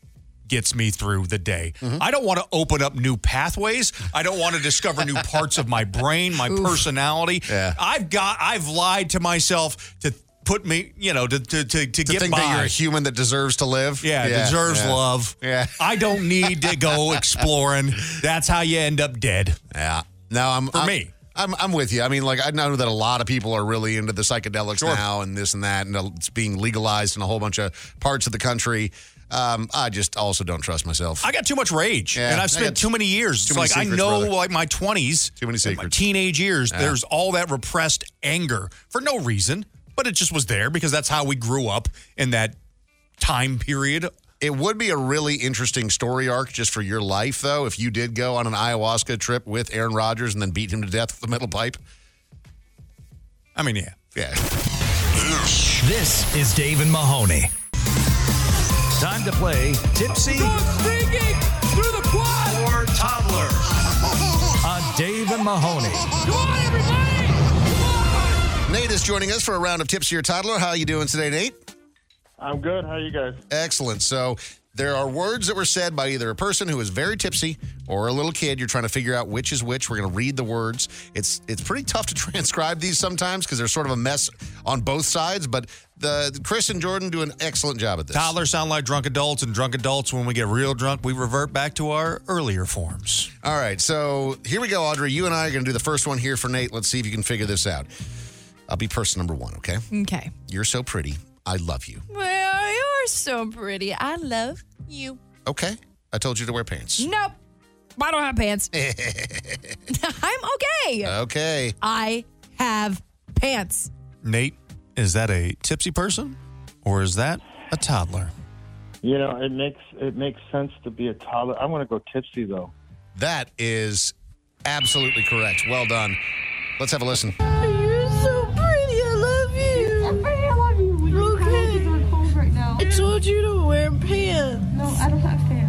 gets me through the day. Mm-hmm. I don't want to open up new pathways. I don't want to discover new parts of my brain, my personality. I've got I've lied to myself to put me, you know, to to to, to, To get think by. that you're a human that deserves to live. Yeah, deserves yeah. love. Yeah. I don't need to go exploring. That's how you end up dead. Yeah. No, I'm For I'm- me. I'm I'm with you. I mean, like I know that a lot of people are really into the psychedelics now and this and that, and it's being legalized in a whole bunch of parts of the country. Um, I just also don't trust myself. I got too much rage, Yeah, and I I've got spent too many years. too It's many like I secrets, know, brother. like my twenties, too many my teenage years. Yeah. There's all that repressed anger for no reason, but it just was there because that's how we grew up in that time period. It would be a really interesting story arc just for your life, though, if you did go on an ayahuasca trip with Aaron Rodgers and then beat him to death with a metal pipe. I mean, yeah, yeah. This is Dave and Mahoney. Time to play Tipsy through the quad. or Toddler on Dave and Mahoney. Nate is joining us for a round of tips to your toddler. How you doing today, Nate? I'm good. How you guys? Excellent. So there are words that were said by either a person who is very tipsy or a little kid. You're trying to figure out which is which. We're going to read the words. It's it's pretty tough to transcribe these sometimes because they're sort of a mess on both sides. But the Chris and Jordan do an excellent job at this. toddlers sound like drunk adults, and drunk adults, when we get real drunk, we revert back to our earlier forms. All right, so here we go, Audrey. You and I are going to do the first one here for Nate. Let's see if you can figure this out. I'll be person number one. Okay. Okay. You're so pretty. I love you. Well, you're so pretty. I love you. Okay. I told you to wear pants. Nope. I don't have pants. I'm okay. Okay. I have pants. Nate, is that a tipsy person, or is that a toddler? You know, it makes it makes sense to be a toddler. I'm going to go tipsy though. That is absolutely correct. Well done. Let's have a listen. You're so pretty. I love you. I love you. Okay. right now. I told you to wear pants. No, I don't have